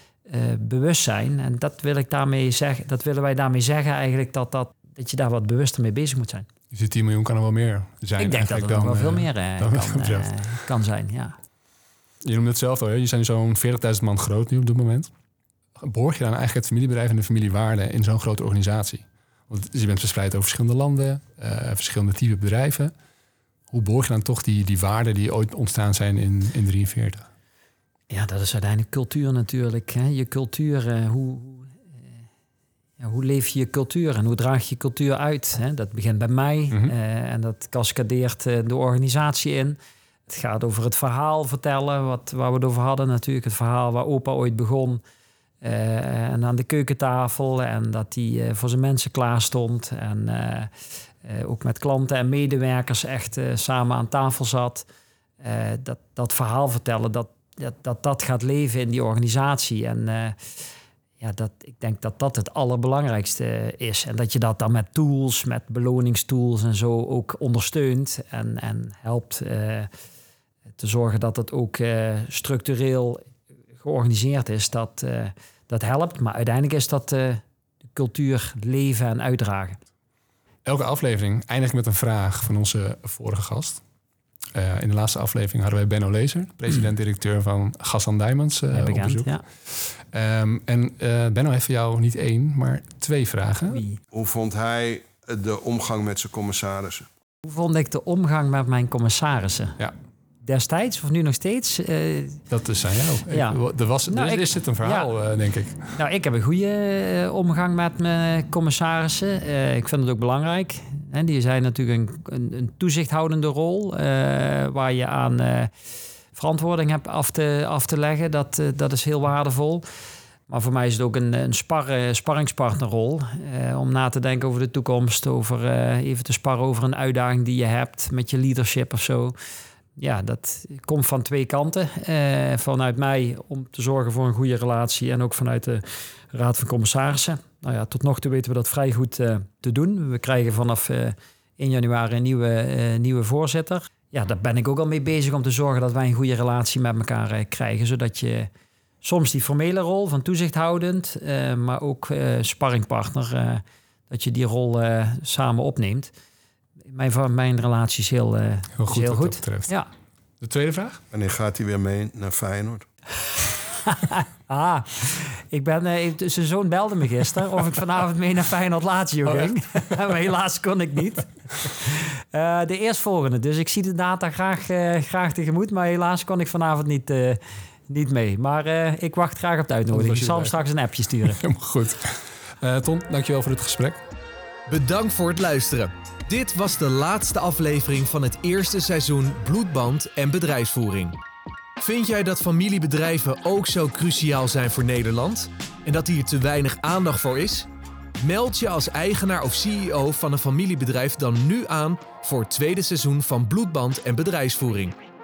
bewust zijn. En dat, wil ik daarmee zeggen, dat willen wij daarmee zeggen eigenlijk dat, dat, dat je daar wat bewuster mee bezig moet zijn. Dus die 10 miljoen kan er wel meer zijn. ik denk dat er wel veel eh, meer dan kan, zijn. Ja. Je noemde het zelf al, hè? je zijn zo'n 40.000 man groot nu op dit moment. Borg je dan eigenlijk het familiebedrijf en de familiewaarde in zo'n grote organisatie? Want je bent verspreid over verschillende landen, verschillende type bedrijven. Hoe borg je dan toch die, die waarden die ooit ontstaan zijn in, in 43? ja, dat is uiteindelijk cultuur natuurlijk. Hè. Je cultuur, eh, hoe, hoe, eh, hoe leef je je cultuur en hoe draag je cultuur uit? Hè? Dat begint bij mij Mhm. eh, en dat cascadeert de organisatie in. Het gaat over het verhaal vertellen, wat, waar we het over hadden natuurlijk. Het verhaal waar opa ooit begon. en aan de keukentafel en dat hij eh, voor zijn mensen klaar stond. En ook met klanten en medewerkers echt eh, samen aan tafel zat. Eh, dat, dat verhaal vertellen, dat, dat, dat dat gaat leven in die organisatie. En eh, ja, dat, ik denk dat dat het allerbelangrijkste is. En dat je dat dan met tools, met beloningstools en zo ook ondersteunt. En, en helpt eh, te zorgen dat het ook eh, structureel georganiseerd is. Dat, eh, dat helpt. Maar uiteindelijk is dat eh, de cultuur leven en uitdragen. Elke aflevering eindig ik met een vraag van onze vorige gast. Eh, in de laatste aflevering hadden wij Benno Lezer, president-directeur van Gassan Diamonds, eh, Eh, op bekend, bezoek. ja. Ehm, en eh, Benno heeft voor jou niet één, maar twee vragen. Wie? Hoe vond hij de omgang met zijn commissarissen? Hoe vond ik de omgang met mijn commissarissen? Ja. Destijds of nu nog steeds? Eh, Dat is aan jou. Ja. Ik- er, was, Nou, er, is dit een verhaal, eh, denk ik. Nou, ik heb een goede eh, omgang met mijn commissarissen. Ik vind het ook belangrijk. En die zijn natuurlijk een, een, een toezichthoudende rol, waar je aan verantwoording hebt af te, af te leggen. Dat, dat is heel waardevol. Maar voor mij is het ook een, een spar, sparringspartnerrol. eh, om na te denken over de toekomst. Over eh, even te sparren over een uitdaging die je hebt met je leadership of zo. Ja, dat komt van twee kanten. Eh, vanuit mij om te zorgen voor een goede relatie. En ook vanuit de Raad van Commissarissen. Nou ja, tot nog toe weten we dat vrij goed eh, te doen. We krijgen vanaf eh 1 januari een nieuwe, eh, nieuwe voorzitter. Ja, daar ben ik ook al mee bezig om te zorgen dat wij een goede relatie met elkaar eh, krijgen. Zodat je soms die formele rol van toezichthoudend, eh, maar ook eh sparringpartner, eh, dat je die rol eh, samen opneemt. Mijn, mijn relatie is heel, eh, Heel is goed heel wat goed. dat betreft. Ja. De tweede vraag? Wanneer gaat hij weer mee naar Feyenoord? Ah, ik ben, eh, zijn zoon belde me gisteren of ik vanavond mee naar Feyenoord Lazio Oh, ging. maar helaas kon ik niet. Eh, de eerstvolgende, dus ik zie de data graag, eh, graag tegemoet. Maar helaas kon ik vanavond niet, eh, niet mee. Maar eh, ik wacht graag op de uitnodiging. Ik zal hem straks een appje sturen. Helemaal goed. Eh Ton, dankjewel voor het gesprek. Bedankt voor het luisteren. Dit was de laatste aflevering van het eerste seizoen Bloedband en Bedrijfsvoering. Vind jij dat familiebedrijven ook zo cruciaal zijn voor Nederland? En dat hier te weinig aandacht voor is? Meld je als eigenaar of CEO van een familiebedrijf dan nu aan voor het tweede seizoen van Bloedband en Bedrijfsvoering.